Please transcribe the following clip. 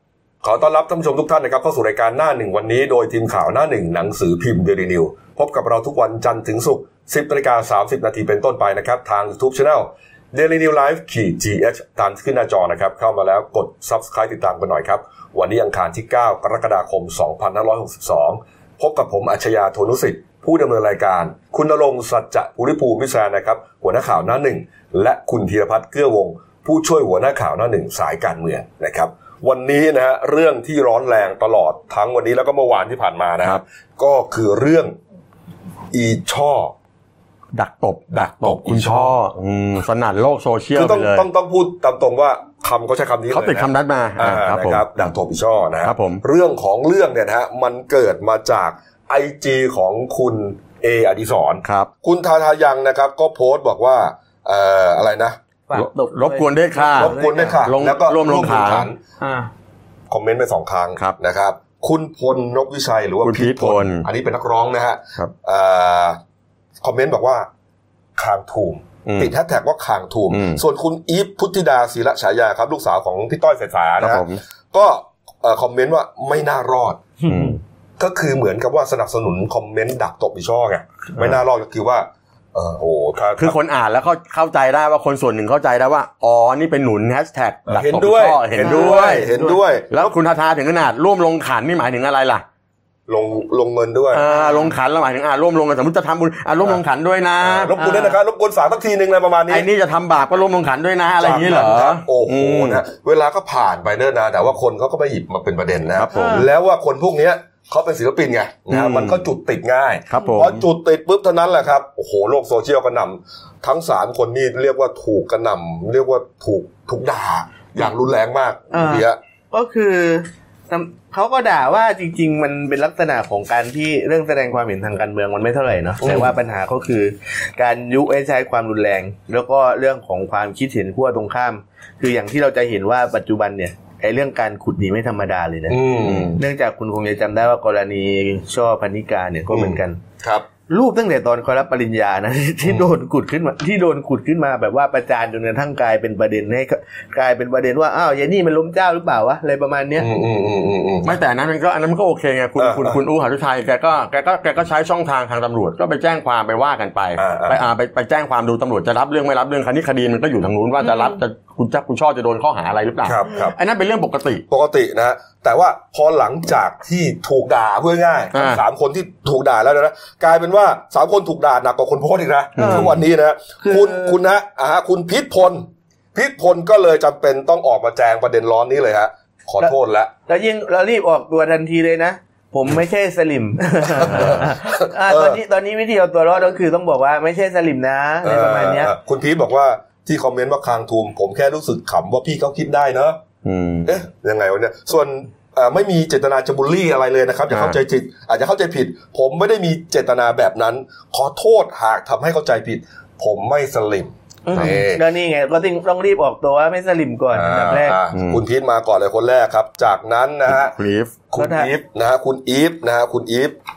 ขอต้อนรับท่านผู้ชมทุกท่านนะครับเข้าสู่รายการหน้าหนึ่งวันนี้โดยทีมข่าวหน้าหนึ่งหนังสือพิมพ์เดลินิวพบกับเราทุกวันจันทร์ถึงศุกร์10นาฬิกา30 นาทีเป็นต้นไปนะครับ ทาง YouTube Channel Daily New Life ขีด GH ตามที่ขึ้นหน้าจอนะครับ เข้ามาแล้วกด Subscribe ติดตามกันหน่อยครับ วันนี้อังคารที่ 9 กรกฎาคม 2562 พบกับผมอัจฉริยะโทนุสิทธิ์ผู้ดำเนินรายการ คุณณรงค์สัจจะภูริภูมิวิชานะครับ หัวหน้าข่าวหน้าหนึ่งและคุณธีรพัฒน์เกื้อวง ผู้ช่วยหัวหน้าข่าวหน้าหนึ่งสายการเมืองนะครับ วันนี้นะฮะเรื่องที่ร้อนแรงตลอดทั้งวันนี้แล้วก็เมื่อวานที่ผ่านมานะครับ ก็คือเรื่องอีช่อ ดักตบ ดักตบ คุณ อีช่ ช่ อ ออืมสนั่นโลกโซเชียล คือ ไป ต้อง เลย ต้องต้องพูดตามตรงว่าคำเขาใช้คำนี้ เขาติด ลยะ คำนั้นมา อ่า อ่าครับ นะ ผม ครับดักตบอีช่อนะฮะ ครับผม เรื่องของเรื่องเนี่ยนะฮะมันเกิดมาจากไอจีของคุณเออดิศร ครับ คุณทาทายังนะครับ ก็โพสต์บอกว่าเอ่ออะไรนะ ฝากตบ รบกวนด้วยค่ะ รบกวนด้วยค่ะ ลง แล้วก็ ร่วมลง แข่ ขัน อ่า คอมเมนต์ไปสองครั้ง ครับ นะครับ คุณพลนกวิชัยหรือว่า คุณพีชพล อันนี้เป็นนักร้องนะฮะ ครับ เอ่อคอมเมนต์บอกว่าคางทูม อืม ติดแฮชแท็กว่าคางทูม อืม ส่วนคุณอีฟพุทธิดาศิระฉายาครับ ลูกสาวของพี่ต้อยเสษา ครับ นะฮะ ผม ก็เอ่อคอมเมนต์ว่าไม่น่ารอด อืม ก็คือเหมือนกับว่าสนับสนุนคอมเมนต์ดักตบอีช่อไงไม่น่ารอดก็คือว่าเออโอ้โหถ้า คือคนอ่านแล้วเข้าเข้าใจได้ว่าคนส่วนหนึ่งเข้าใจได้ว่า อ๋อ นี่เป็นหนุนแฮชแท็กดัก เห็น ตบ ด้วย ช่อเห็นด้วย เห็นด้วย แล้วคุณทาทาถึงขนาดร่วมลงขันนี่หมายถึงอะไรล่ะ ลงลงเงินด้วย อ่าลงขันแล้วหมายถึงอ่าร่วมลงกันสมมติจะทำบุญอ่าร่วมลงขันด้วยนะ อ่ารบกวนด้วยนะครับรบกวนสามสักทีหนึ่งอะไรประมาณนี้ ไอ้นี่จะทำบาปก็ร่วมลงขันด้วยนะอะไรอย่างนี้เหรอ จกะโอ้โห ม นะเวลาก็ผ่านไปเนิ่นนานแต่ว่าคนเขาก็ไม่หยิบมาเป็นประเด็นนะครับ ผม แล้วว่าคนพวกเนี้ยเขาเป็นศิลปินไงนะฮะ อืม มันก็จุดติดง่าย ครับผม พอจุดติดปุ๊บเท่านั้นแหละครับโอ้โหโลกโซเชียลกระหน่ำทั้งสามคนนี่เรียกว่าถูกกระหน่ำเรียกว่าถูกถูกด่า อย่างรุนแรงมาก อ่า เดีย ก็คือเขาก็ด่าว่าจริง ๆ มันเป็นลักษณะของการที่เรื่องแสดงความเห็นทางการเมืองมันไม่เท่าไหร่เนาะ อืม แต่ว่าปัญหาก็คือ การยุให้ใช้ความรุนแรง แล้วก็เรื่องของความคิดเห็นขั้วตรงข้าม คืออย่างที่เราจะเห็นว่าปัจจุบันเนี่ยไอ้เรื่องการขุดหนีไม่ธรรมดาเลยนะ อืม เนื่องจากคุณคงจะจำได้ว่ากรณีช่อพันิกาเนี่ยก็เหมือนกัน ครับ รูปตั้งแต่ตอนเขารับปริญญานะ ที่โดนขุดขึ้นมาที่โดนขุดขึ้นมาแบบว่าประจานจนกระทั่งกลายเป็นประเด็นให้กลายเป็นประเด็นว่าอ้าวยายนี่มันล้มเจ้าหรือเปล่าวะอะไรประมาณเนี้ย อืมอืมอืมอืมอืม ไม่แต่อันนั้นมันก็อันนั้นมันก็โอเคไงคุณ เออ คุณ เออ คุณอู้หาทุชัยแกก็แกก็แกก็ใช้ช่องทางทางตำรวจก็ไปแจ้งความไปว่ากันไป เออเออ ไปอ่าไปไปแจ้งความดูตำรวจจะรับเรื่องไม่รับเรื่องคันนี้คดีมันก็อยู่ทางนู้นว่าจะรับจะคุณจักคุณช่อจะโดนข้อหาอะไรหรือเปล่า ครับครับ อันนั้นเป็นเรื่องปกติ ปกตินะฮะแต่ว่าพอหลังจากที่ถูกด่าเพื่อง่าย อ่า สามคนที่ถูกด่าแล้วนะกลายเป็นว่าสามคนถูกด่าหนักกว่าคนโพสต์อีกนะ อืม ทุกวันนี้นะ คือ คุณคุณนะอ่าฮะคุณพิษพลพิษพลก็เลยจำเป็นต้องออกมาแจงประเด็นร้อนนี้เลยฮะขอโทษแล้ว แล้วยิ่งเรารีบออกตัวทันทีเลยนะ ผมไม่ใช่สลิม อ่า เออ ตอนนี้ตอนนี้วิธีเอาตัวรอดก็คือต้องบอกว่าไม่ใช่สลิมนะอะไรประมาณเนี้ย เออคุณพีทบอกว่าที่คอมเมนต์ว่าคางทูม ผมแค่รู้สึกขำว่าพี่เขาคิดได้เนอะ อืม เอ๊ะยังไงวะเนี่ยส่วนเอ่อไม่มีเจตนาจะบูลลี่อะไรเลยนะครับอย่าเข้า อ่า ใจผิดอาจจะเข้าใจผิด ผมไม่ได้มีเจตนาแบบนั้น ขอโทษหากทำให้เข้าใจผิด ผมไม่สลิม อืม เอ๊ะ แล้วนี่ไงก็ต้องต้องรีบออกตัวว่าไม่สลิมก่อนอันดับแรก อ่า อืม คุณพีทมาก่อนเลยคนแรกครับ จากนั้นนะฮะ คลิฟ คุณ แล้วถ้า อีฟนะฮะคุณอีฟนะฮะคุณอีฟ